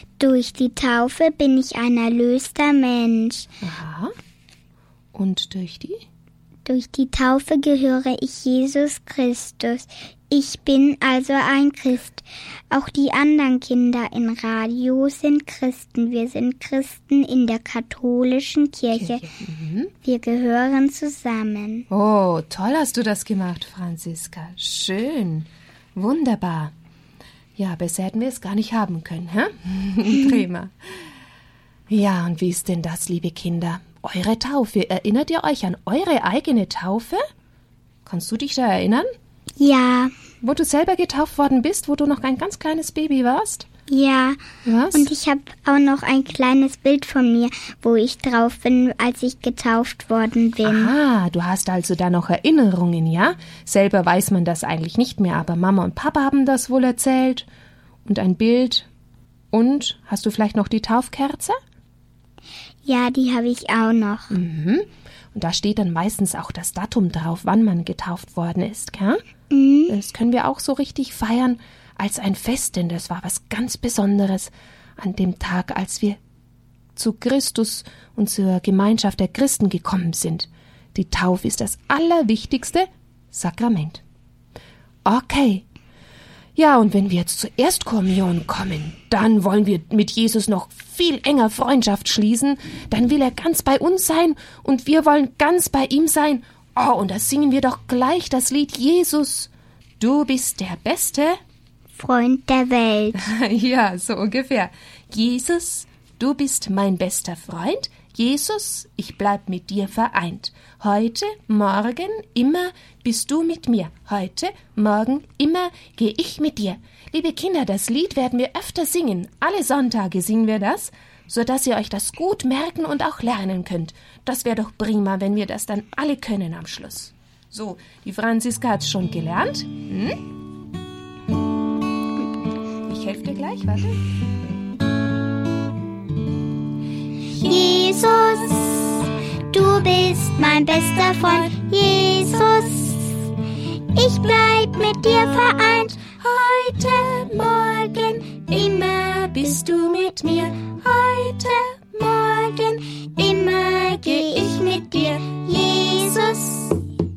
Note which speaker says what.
Speaker 1: durch die Taufe bin ich ein erlöster Mensch.
Speaker 2: Aha. Und durch die?
Speaker 1: Durch die Taufe gehöre ich Jesus Christus. Ich bin also ein Christ. Auch die anderen Kinder im Radio sind Christen. Wir sind Christen in der katholischen Kirche. Wir gehören zusammen.
Speaker 2: Oh, toll hast du das gemacht, Franziska. Schön. Wunderbar. Ja, besser hätten wir es gar nicht haben können, hä? Prima. Ja, und wie ist denn das, liebe Kinder? Eure Taufe. Erinnert ihr euch an eure eigene Taufe? Kannst du dich da erinnern?
Speaker 1: Ja,
Speaker 2: Wo du selber getauft worden bist, wo du noch ein ganz kleines Baby warst?
Speaker 1: ja.
Speaker 2: Was?
Speaker 1: Und ich habe auch noch ein kleines Bild von mir, wo ich drauf bin, als ich getauft worden bin.
Speaker 2: Ah, du hast also da noch Erinnerungen, ja? Selber weiß man das eigentlich nicht mehr, aber Mama und Papa haben das wohl erzählt. Und ein Bild. Und hast du vielleicht noch die Taufkerze?
Speaker 1: Ja, die habe ich auch noch.
Speaker 2: Mhm. Und da steht dann meistens auch das Datum drauf, wann man getauft worden ist, gell? Das können wir auch so richtig feiern als ein Fest, denn das war was ganz Besonderes an dem Tag, als wir zu Christus und zur Gemeinschaft der Christen gekommen sind. Die Taufe ist das allerwichtigste Sakrament. Okay. Ja, und wenn wir jetzt zur Erstkommunion kommen, dann wollen wir mit Jesus noch viel enger Freundschaft schließen, dann will er ganz bei uns sein und wir wollen ganz bei ihm sein. Oh, und da singen wir doch gleich das Lied Jesus. Du bist der Beste.
Speaker 1: Freund der Welt.
Speaker 2: ja, so ungefähr. Jesus, du bist mein bester Freund. Jesus, ich bleib mit dir vereint. Heute, morgen, immer bist du mit mir. Heute, morgen, immer geh ich mit dir. Liebe Kinder, das Lied werden wir öfter singen. Alle Sonntage singen wir das, so dass ihr euch das gut merken und auch lernen könnt. Das wäre doch prima, wenn wir das dann alle können am Schluss. So, die Franziska hat's schon gelernt. Hm? Ich helfe dir gleich, warte.
Speaker 1: Jesus, du bist mein bester Freund. Jesus, ich bleib mit dir vereint. Heute, morgen, immer bist du mit mir. Heute, morgen, immer geh ich mit dir. Jesus,